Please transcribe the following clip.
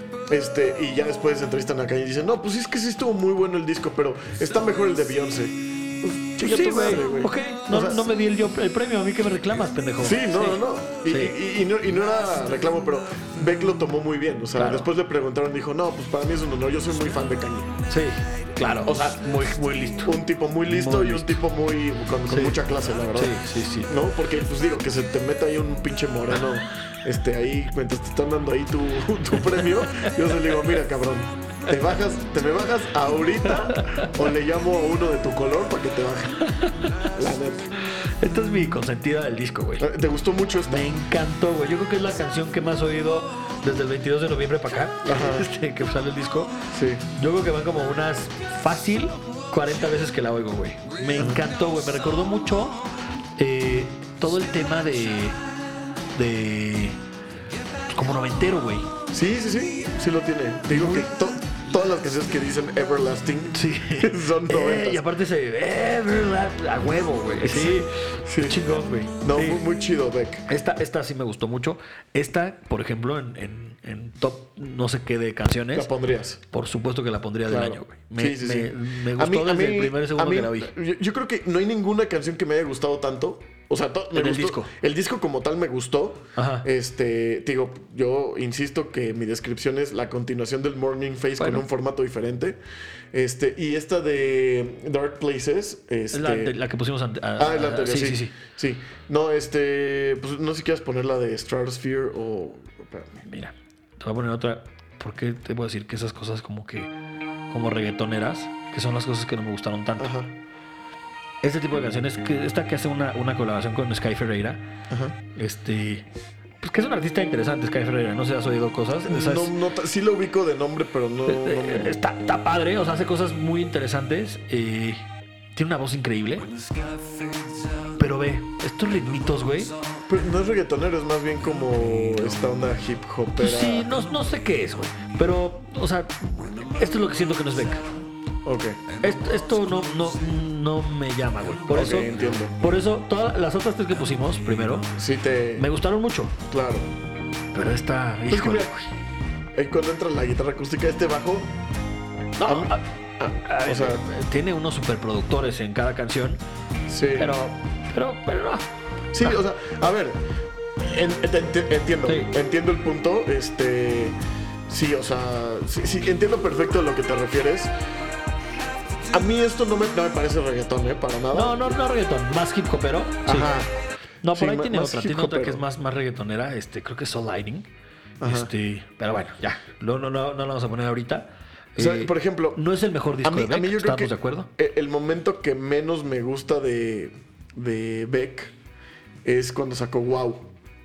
Este, y ya después entrevistan a Kanye y dicen: No, pues es que sí estuvo muy bueno el disco, pero está mejor el de Beyoncé. Uf, chinga sí, tu madre, güey. güey. Ok, O no, sea, no me di el, yo- el premio. ¿A mí que me reclamas, pendejo? Sí, no, no, no. Y, Sí. y- y no. y no era reclamo, pero Beck lo tomó muy bien. O sea, Claro. después le preguntaron, dijo, no, pues para mí es un honor, yo soy muy fan de Kanye. Sí, claro. O sea, muy, muy listo. un tipo muy listo Muy y un listo. tipo muy con, con Sí. mucha clase, la verdad. Sí, sí, sí. No, porque pues digo que se te meta ahí un pinche moreno, este ahí mientras te están dando ahí tu, tu premio, yo se le digo, mira, cabrón, te bajas, te me bajas ahorita o le llamo a uno de tu color para que te baje. La neta. Esta es mi consentida del disco, güey. ¿Te gustó mucho esta? Me encantó, güey. Yo creo que es la canción que más he oído desde el 22 de noviembre para acá, Ajá. este, que sale el disco. Sí. Yo creo que van como unas fácil 40 veces que la oigo, güey. Me encantó, güey. Me recordó mucho eh, todo el tema de. de. como noventero, güey. Sí, sí, sí, sí lo tiene. Te digo que to- todas las canciones que dicen Everlasting son Eh, noventas. y aparte se. eh, a huevo, güey. Sí. Sí. sí. Chingón, güey. no, Sí. muy, muy chido, Beck. Esta, esta sí me gustó mucho. Esta, por ejemplo, en, en- en top no sé qué de canciones. La pondrías. Por supuesto que la pondría del año, güey. Me, Sí, sí, sí. me- me A gustó mí- a desde mí- el primer segundo a mí- que la oí. Yo, yo creo que no hay ninguna canción que me haya gustado tanto. O sea, to- me En el gustó- disco. El disco como tal me gustó. Ajá. Este, te digo, yo insisto que mi descripción es la continuación del Morning Face Bueno. con un formato diferente. Este, y esta de Dark Places. Este, Es la, de- la que pusimos antes. Ah, la anterior, sí, sí, sí. Sí. No, este, pues no sé si quieres poner la de Stratosphere o... espérame. Mira, te voy a poner otra. Porque te voy a decir que esas cosas como que. como reggaetoneras, que son las cosas que no me gustaron tanto. Ajá, Este tipo de canciones, que esta que hace una, una colaboración con Sky Ferreira, ajá. este. Pues que es un artista interesante, Sky Ferreira, no sé, has oído cosas. O sea, es- No, no, ta- sí lo ubico de nombre, pero no... no Eh, eh, me- está, está padre, o sea, hace cosas muy interesantes. eh, tiene una voz increíble. Pero ve, estos ritmitos, güey. Pero no es reggaetonero, es más bien como esta onda hip hopera. Pues sí, no, no sé qué es, güey. Pero, o sea, esto es lo que siento que no es Beck. Ok. Esto, esto no, no, no me llama, güey. Por Ok, eso, entiendo. por eso todas las otras tres que pusimos primero Sí te... me gustaron mucho. Claro. Pero esta, Es que híjole, Pues mira, ahí cuando entra la guitarra acústica, este bajo... güey. No, a mí- a- a- o sea, tiene unos superproductores en cada canción, sí. pero, pero, pero no. Sí, o sea, a ver, en- en- en- entiendo, Sí. entiendo el punto, este, sí, o sea, sí, sí, entiendo perfecto a lo que te refieres. A mí esto no me, no me parece reggaetón, ¿eh? Para nada. No, no, no reggaetón, más hip hopero. sí. Ajá. No, por Sí, ahí ma- tiene más otra, hip tiene otra que hopero. es más, más reggaetonera, este, creo que es Soul Lighting. Ajá. Este, pero bueno, ya. No, no, no, no la vamos a poner ahorita. O sea, Eh, por ejemplo, no es el mejor a disco mí, de a Beck, mí yo creo ¿estamos que de acuerdo? e- el momento que menos me gusta de, de Beck es cuando sacó Wow.